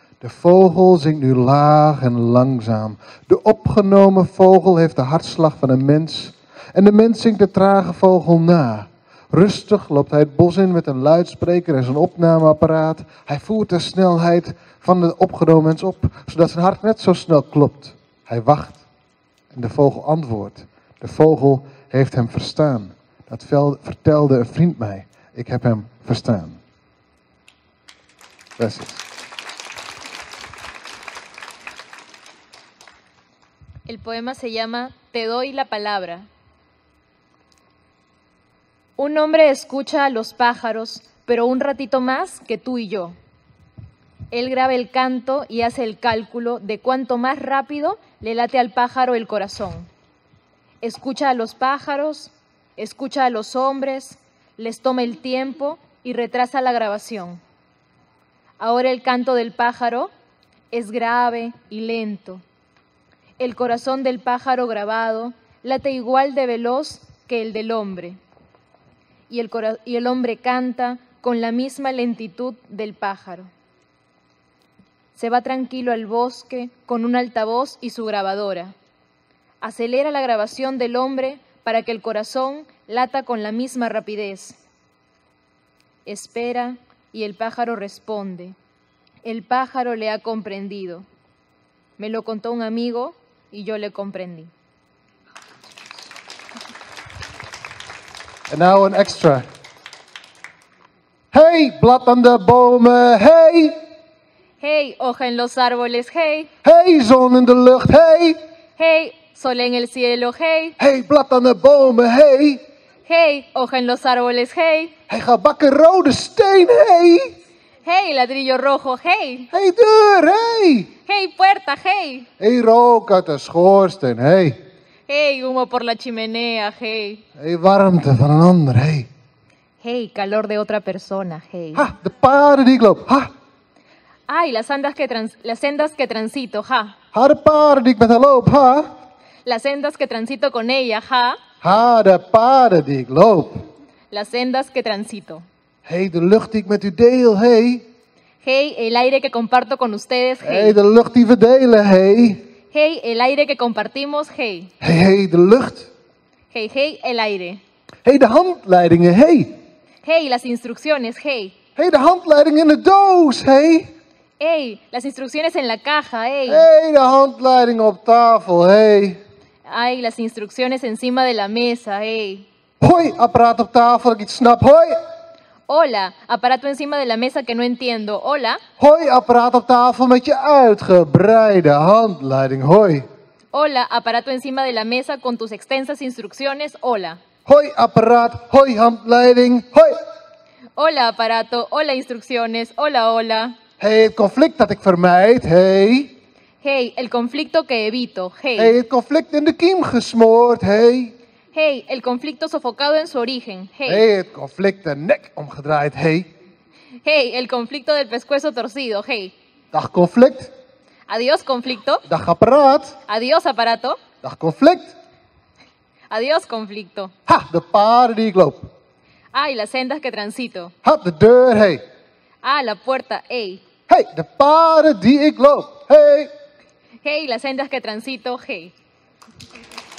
De vogel zingt nu laag en langzaam. De opgenomen vogel heeft de hartslag van een mens en de mens zingt de trage vogel na. Rustig loopt hij het bos in met een luidspreker en zijn opnameapparaat. Hij voert de snelheid van de opgenomen mens op, zodat zijn hart net zo snel klopt. Hij wacht en de vogel antwoordt. De vogel heeft hem verstaan. Dat vertelde een vriend mij. Ik heb hem verstaan. Gracias. El poema se llama Te doy la palabra. Un hombre escucha a los pájaros, pero un ratito más que tú y yo. Él graba el canto y hace el cálculo de cuánto más rápido le late al pájaro el corazón. Escucha a los pájaros, escucha a los hombres, les toma el tiempo y retrasa la grabación. Ahora el canto del pájaro es grave y lento. El corazón del pájaro grabado late igual de veloz que el del hombre y el, y el hombre canta con la misma lentitud del pájaro. Se va tranquilo al bosque con un altavoz y su grabadora. Acelera la grabación del hombre para que el corazón lata con la misma rapidez. Espera y el pájaro responde. El pájaro le ha comprendido. Me lo contó un amigo y yo le comprendí. En nou een extra. Hey, blad aan de bomen, hey! Hey, hoja en los árboles, hey. Hey, zon in de lucht, hey. Hey, sol en el cielo, hey. Hey, blad aan de bomen, hey. Hey, hoja en los árboles, hey. Hey, gebakken rode steen, hey. Hey, ladrillo rojo, hey. Hey, deur, hey. Hey, puerta, hey. Hey, rook uit de schoorsteen, hey. Hey, humo por la chimenea, hey. Hey, warmte van een ander, hey. Hey, calor de otra persona, hey. Ha, de paarden die ik loop, ha. Ay, las, andas que trans- las sendas que transito, ja. Ha, de paarden die ik met haar loop, ha. Las sendas que transito con ella, ja. Ha, de paarden die ik loop. Las sendas que transito. Hey, de lucht die ik met u deel, hey. Hey, el aire que comparto con ustedes, Hey, hey. de lucht die we delen, hey. Hey, el aire que compartimos, hey. Hey, hey, de lucht. Hey, hey, el aire. Hey, de handleidingen, hey. Hey, las instrucciones, hey. Hey, de handleiding in de doos, hey. Hey, las instrucciones en la caja, hey. Hey, de handleiding op tafel, hey. Ay, las instrucciones encima de la mesa, hey. Hoi, apparaat op tafel, ik iets snap, hoi. Hola, aparato encima de la mesa que no entiendo. Hola. Hoi, apparaat op tafel met je uitgebreide handleiding, hoi. Hola, aparato encima de la mesa con tus extensas instrucciones. Hola. Hoi, apparaat, hoi, handleiding, hoi. Hola, aparato. Hola, instrucciones. Hola, hola. Hey, het conflict dat ik vermijd, hey. Hey, el conflicto que evito. Hey, Hey. het conflict in de kiem gesmoord, hey. Hey, el conflicto sofocado en su origen. Hey, Hey. het conflict de nek omgedraaid, hey. Hey, el conflicto del pescuezo torcido. Hey. Dag conflict, Adiós, conflicto. dag apparaat, Adiós, aparato. dag conflict. Adiós, conflicto. Ha, de paarden die ik loop. Ay, las sendas que transito. Ha, de deur, hey. Ah, la puerta. Hey. Hey, de paarden die ik loop. Hey. Hey, las sendas que transito. Hey.